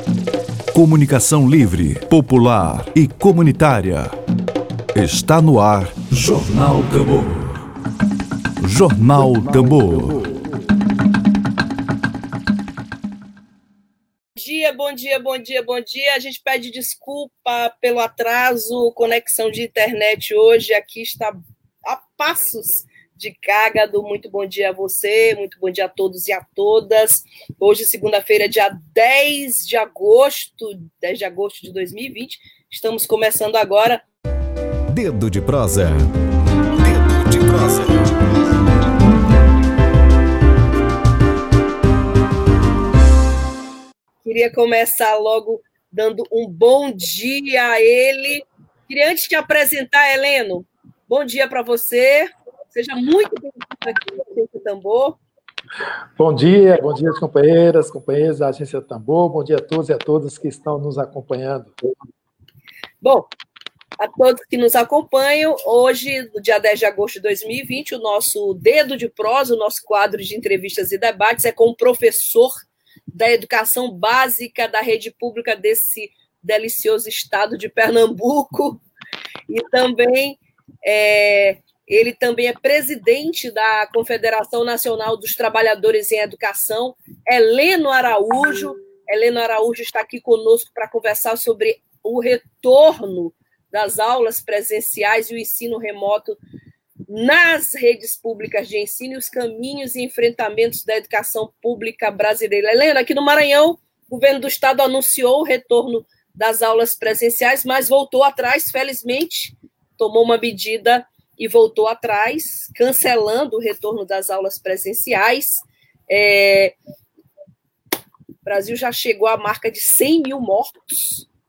Comunicação livre, popular e comunitária. Está no ar Jornal Tambor. Jornal Tambor. Bom dia, bom dia, bom dia. A gente pede desculpa pelo atraso, conexão de internet hoje aqui está a passos de Cágado. Muito bom dia a você, muito bom dia a todos e a todas. Hoje, segunda-feira, dia 10 de agosto, 10 de agosto de 2020. Estamos começando agora. Dedo de prosa. Dedo de prosa. Queria começar logo dando um bom dia a ele. Queria antes de apresentar, Heleno, bom dia para você. Seja muito bem-vindo aqui no Tambor. Bom dia, bom dia, companheiras, companheiros da Agência Tambor. Bom dia a todos e a todas que estão nos acompanhando. Bom, a todos que nos acompanham, hoje, no dia 10 de agosto de 2020, o nosso Dedo de Prosa, o nosso quadro de entrevistas e debates, é com o professor da educação básica da rede pública desse delicioso estado de Pernambuco e também é, ele também é presidente da Confederação Nacional dos Trabalhadores em Educação, Heleno Araújo. Heleno Araújo está aqui conosco para conversar sobre o retorno das aulas presenciais e o ensino remoto nas redes públicas de ensino e os caminhos e enfrentamentos da educação pública brasileira. Helena, aqui no Maranhão, o governo do estado anunciou o retorno das aulas presenciais, mas voltou atrás, felizmente, tomou uma medida e voltou atrás, cancelando o retorno das aulas presenciais. É... O Brasil já chegou à marca de 100 mil mortos